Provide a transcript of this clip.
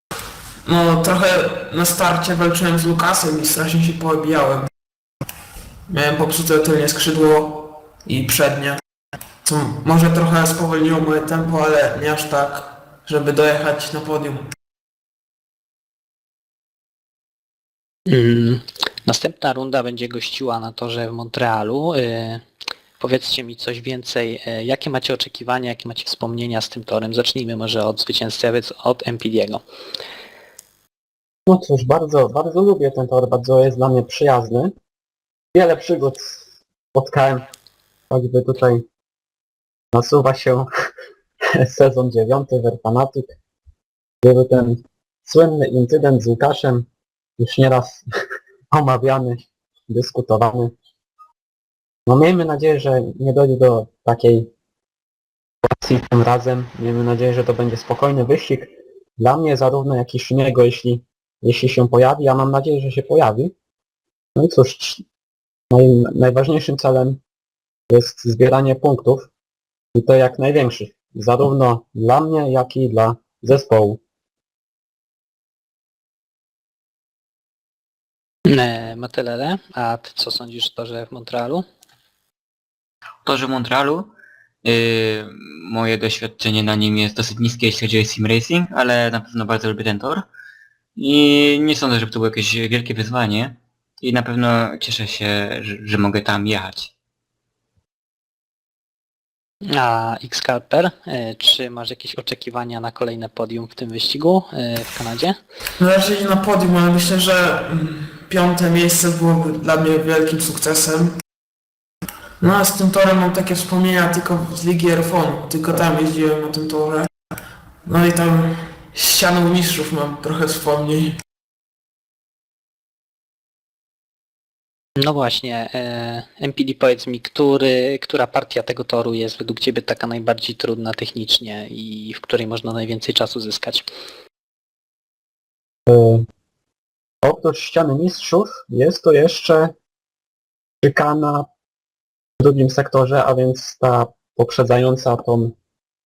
No trochę na starcie walczyłem z Lukasem i strasznie się poobijałem. Miałem popsute tylnie skrzydło i przednie. Co może trochę spowolniło moje tempo, ale nie aż tak, żeby dojechać na podium. Mm, Następna runda będzie gościła na torze w Montrealu. E, Powiedzcie mi coś więcej, e, jakie macie oczekiwania, jakie macie wspomnienia z tym torem? Zacznijmy może od zwycięzcy, od MPD'ego. No cóż, bardzo, bardzo lubię ten tor, bardzo jest dla mnie przyjazny. Wiele przygód spotkałem, choćby tutaj nasuwa się sezon dziewiąty Werfanatyk, był ten słynny incydent z Łukaszem, już nieraz omawiany, dyskutowany. No miejmy nadzieję, że nie dojdzie do takiej sytuacji tym razem. Miejmy nadzieję, że to będzie spokojny wyścig. Dla mnie zarówno jak i Szuniego, jeśli, jeśli się pojawi, a mam nadzieję, że się pojawi. No i cóż, naj, najważniejszym celem jest zbieranie punktów i to jak największych. Zarówno dla mnie, jak i dla zespołu. E, Matelele, a ty co sądzisz o torze w Montrealu? W torze Montrealu yy, moje doświadczenie na nim jest dosyć niskie, jeśli chodzi o sim racing, ale na pewno bardzo lubię ten tor. I nie sądzę, żeby to było jakieś wielkie wyzwanie. I na pewno cieszę się, że, że mogę tam jechać. A X-Carper, e, czy masz jakieś oczekiwania na kolejne podium w tym wyścigu e, w Kanadzie? No raczej nie na podium, ale myślę, że mm, piąte miejsce byłoby dla mnie wielkim sukcesem. No a z tym torem mam takie wspomnienia tylko z Ligi Airfonu, tylko tam jeździłem na tym torze. No i tam z ścianą mistrzów mam trochę wspomnień. No właśnie, e, MPD powiedz mi, który, która partia tego toru jest według Ciebie taka najbardziej trudna technicznie i w której można najwięcej czasu zyskać? Yy, Oprócz ściany mistrzów jest to jeszcze szykana w drugim sektorze, a więc ta poprzedzająca tą